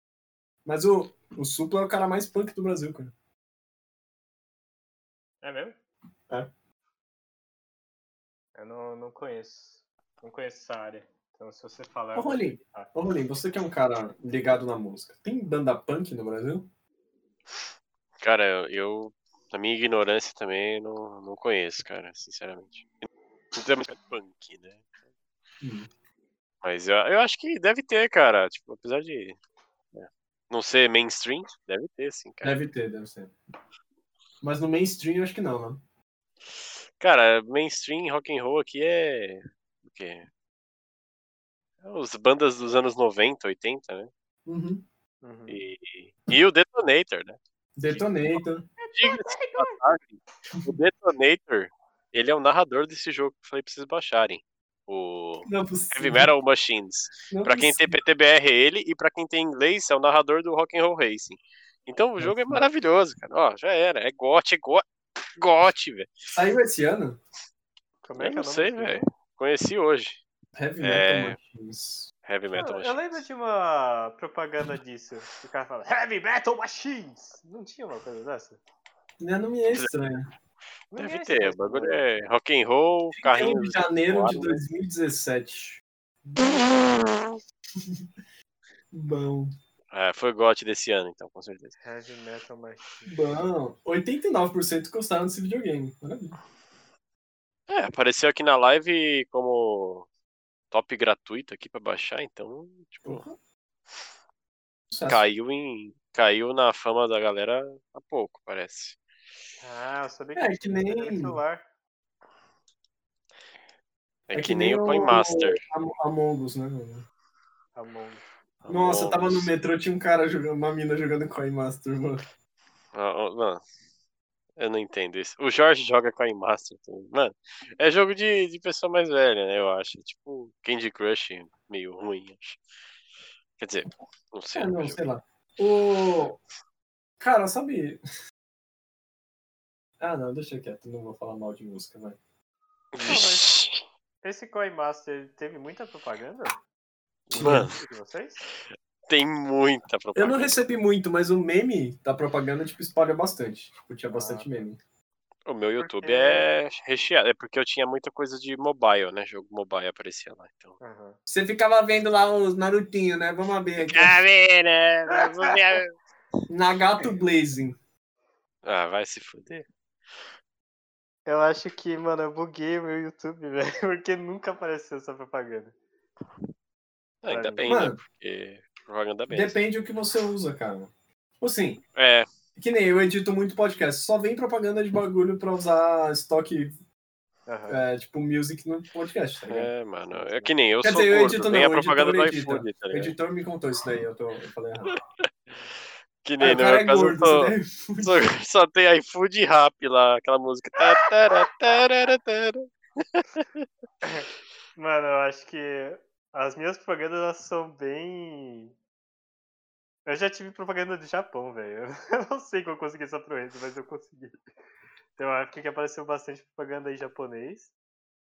Mas o, o Supla é o cara mais punk do Brasil, cara. É mesmo? É. Eu não, não conheço. Não conheço essa área. Então se você falar. Ô, eu vou Rolim, acreditar. ô, Rolim, você que é um cara ligado na música, tem banda punk no Brasil? Cara, eu- eu. Na minha ignorância também, eu não, não conheço, cara, sinceramente. Não tem muito punk, né? Hum. Mas eu, eu acho que deve ter, cara. Tipo, apesar de. né, Não ser mainstream, deve ter, sim, cara. Deve ter, deve ser. Mas no mainstream eu acho que não, né? Cara, mainstream rock and roll aqui é o quê? É Os bandas dos anos 90, 80, né? Uhum. Uhum. E, e o Detonator, né? Detonator. Diga-se de passagem, o Detonator, ele é o narrador desse jogo que eu falei pra vocês baixarem. O Não é possível. Heavy Metal Machines. Não é Pra quem tem PTBR é ele e pra quem tem inglês é o narrador do Rock and Roll Racing. Então o jogo é maravilhoso, cara. Ó, já era, é gote, é gote, gote, velho. possível. Saiu esse ano? Como é Eu que não o nome sei, desse velho. jogo? Conheci hoje. Heavy É. Metal Machines. Heavy Metal Ah, Eu Machines. lembro de uma propaganda disso. que O cara fala Heavy Metal Machines! Não tinha uma coisa dessa? Não, não me é estranho. Não Deve é ter, esse o bagulho mesmo. é rock and roll, carrinho. 1 de janeiro de voado, né? 2017. Bom. É, foi o GOT desse ano, então, com certeza. Heavy Metal Machines. Bom. 89% gostaram desse videogame. Maravilha. É, apareceu aqui na live como top gratuito aqui pra baixar, então, tipo, Porra. Sucesso. caiu em. Caiu na fama da galera há pouco, parece. Ah, eu sabia que É, que nem- era celular. É, que, nem o Coin Master. Am- Among Us, né? mano? Among Us. Nossa, eu tava no Nossa. metrô, tinha um cara jogando, uma mina jogando Coin Master, mano. Ah, ah, Mano, eu não entendo isso. O Jorge joga Coin Master também. Mano, é jogo de, de pessoa mais velha, né? Eu acho. É Tipo, Candy Crush meio ruim, acho. Quer dizer, não sei. É, nunca não, joguei. sei lá. O. Cara, sabe. Ah, não, deixa quieto, não vou falar mal de música, vai. Vixe. Esse Coin Master ele teve muita propaganda? Mano, De vocês? tem muita Eu não propaganda. recebi muito, mas o meme da propaganda, tipo, espalha bastante. Tipo, tinha bastante meme. O meu YouTube Porque- é recheado. É porque eu tinha muita coisa de mobile, né? Jogo mobile aparecia lá. Então. Aham. Você ficava vendo lá os Narutinho, né? Vamos abrir aqui. É. Nagato Blazing. Ah, vai se fuder. Eu acho que, mano, eu buguei o meu YouTube, velho, porque nunca apareceu essa propaganda. Ah, ainda Mano. bem, né? Mano, Porque propaganda bem. depende do que você usa, cara. Tipo assim, É, que nem eu edito muito podcast, só vem propaganda de bagulho pra usar estoque, Aham. é, tipo, music no podcast, tá ligado? é, mano. É que nem eu Quer sou dizer, eu gordo, edito nem não, a o propaganda do editor edita. iFood, tá O ligado? editor me contou isso daí, eu, tô, eu falei errado. Que Ah, nem o no cara meu é caso eu gordo, tô- né? só, só tem iFood e rap lá, aquela música. Tá, tará, tará, tará. Mano, eu acho que as minhas propagandas elas são bem. Eu já tive propaganda do Japão, velho. Eu não sei como eu consegui essa proeza, mas eu consegui. Tem uma época que apareceu bastante propaganda em japonês.